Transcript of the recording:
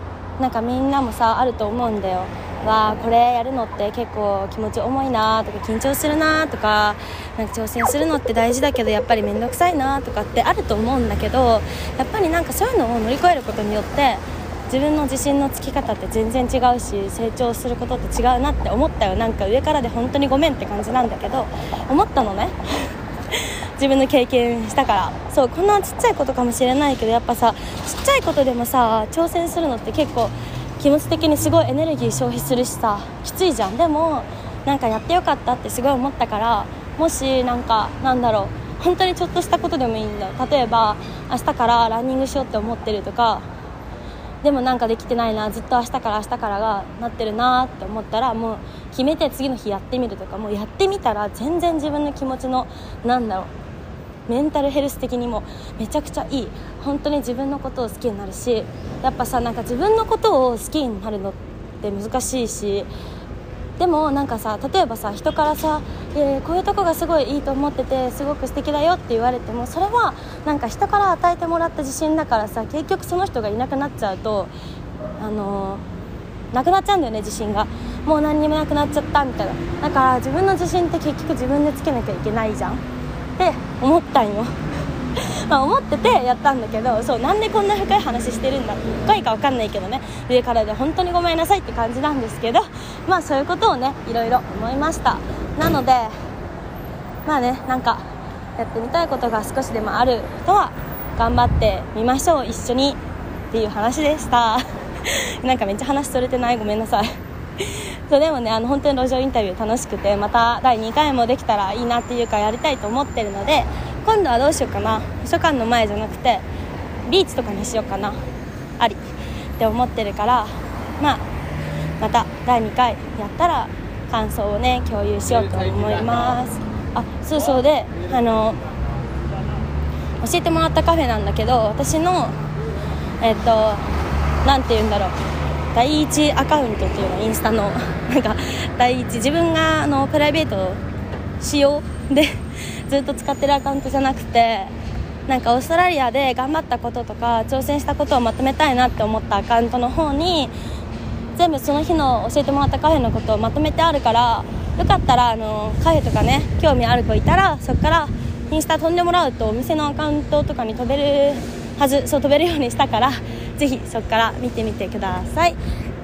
なんかみんなもさあると思うんだよわあこれやるのって結構気持ち重いなとか緊張するなとかなんか挑戦するのって大事だけどやっぱり面倒くさいなとかってあると思うんだけどやっぱりなんかそういうのを乗り越えることによって自分の自信のつき方って全然違うし成長することって違うなって思ったよなんか上からで本当にごめんって感じなんだけど思ったのね自分の経験したからそうこんなちっちゃいことかもしれないけどやっぱさちっちゃいことでもさ挑戦するのって結構気持ち的にすごいエネルギー消費するしさきついじゃんでもなんかやってよかったってすごい思ったからもしなんかなんだろう本当にちょっとしたことでもいいんだよ例えば明日からランニングしようって思ってるとかでもなんかできてないなずっと明日から明日からがなってるなって思ったらもう決めて次の日やってみるとかもうやってみたら全然自分の気持ちのなんだろうメンタルヘルス的にもめちゃくちゃいい本当に自分のことを好きになるしやっぱさなんか自分のことを好きになるのって難しいしでもなんかさ例えばさ人からさ、えーこういうとこがすごいいいと思っててすごく素敵だよって言われてもそれはなんか人から与えてもらった自信だからさ結局その人がいなくなっちゃうとあのーなくなっちゃうんだよね自信がもう何にもなくなっちゃったみたいなだから自分の自信って結局自分でつけなきゃいけないじゃんって思ったんよ まあ思っててやったんだけどそうなんでこんな深い話してるんだ深いか分かんないけどね上からで本当にごめんなさいって感じなんですけどまあそういうことをねいろいろ思いましたなのでまあねなんかやってみたいことが少しでもある人は頑張ってみましょう一緒にっていう話でした なんかめっちゃ話それてないごめんなさいそうでもねあの本当に路上インタビュー楽しくてまた第2回もできたらいいなっていうかやりたいと思ってるので今度はどうしようかな図書館の前じゃなくてビーチとかにしようかなありって思ってるからまあまた第2回やったら感想をね共有しようと思いますあそうそうであの教えてもらったカフェなんだけど私のえっとなんて言うんだろう第一アカウントっていうのインスタの なんか第一自分があのプライベート使用で ずっと使ってるアカウントじゃなくてなんかオーストラリアで頑張ったこととか挑戦したことをまとめたいなって思ったアカウントの方に全部その日の教えてもらったカフェのことをまとめてあるからよかったらあのカフェとかね興味ある子いたらそこからインスタ飛んでもらうとお店のアカウントとかに飛べるはずそう飛べるようにしたからぜひそこから見てみてください